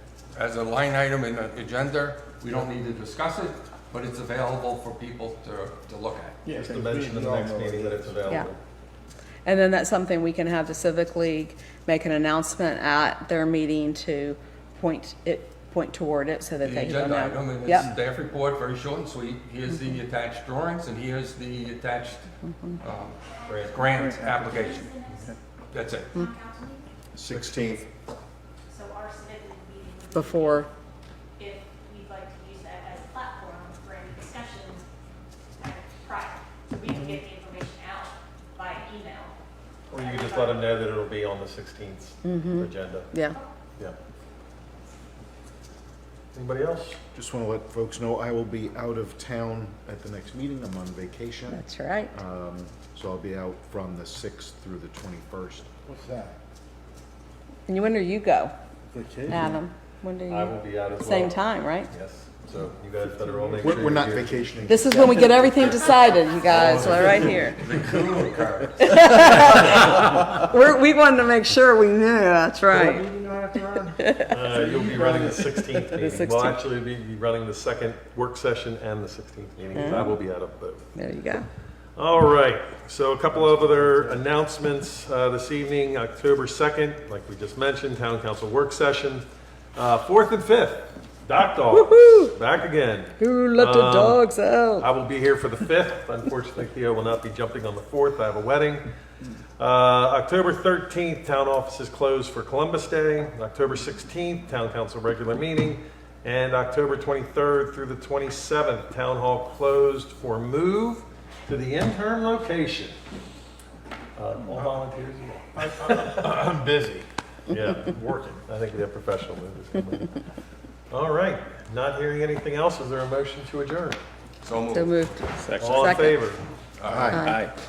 as a line item in the agenda. We don't need to discuss it, but it's available for people to, to look at. yeah, Just okay, to mention we- at the we all next know what meeting it that is. it's available. And then that's something we can have the Civic League make an announcement at their meeting to point it, point toward it so that The they can agenda know. item and it's Yep, Mm-hmm. staff report, very short and sweet. Here's the attached drawings and here's the attached, um, Grant. grant application. That's it. Sixteenth. So our civic league meeting would be before, if we'd like to use that as a platform for any discussions like, prior. So we can get the information out by email. Or you could just let them know that it'll be on the Mm-hmm. 16th agenda. yeah. Yeah. Anybody else? Just want to let folks know I will be out of town at the next meeting. I'm on vacation. That's right. Um, so I'll be out from the 6th through the 21st. What's that? And when do you go, Vacation? Adam? When do you? I will be out as well. Same time, right? Yes, so you guys better all make sure. We're, we're you're not here. vacationing. This is when we get everything decided, Oh. you guys, like, right here. We're, we wanted to make sure we knew, that's What right. meeting do I have to run? Uh, You'll be running the 16th meeting. Well, 16th. actually, you'll be be running the second work session and the 16th meeting, 'cause I will be out of both. There you go. All right, so a couple of other announcements uh, this evening, October 2nd, like we just mentioned, Town Council Work Session. Uh, 4th and 5th, Doc Dogs, Woohoo! back again. Who let the Um, dogs out? I will be here for the 5th. Unfortunately, Theo will not be jumping on the 4th. I have a wedding. Uh, October 13th, town office is closed for Columbus Day. October 16th, town council regular meeting. And October 23rd through the 27th, town hall closed for move to the interim location. Uh, All volunteers? I'm busy. Yeah, working. I think we have professional movers coming. All right, not hearing anything else, is there a motion to adjourn? So moved. So moved. All in Second. favor? Aye.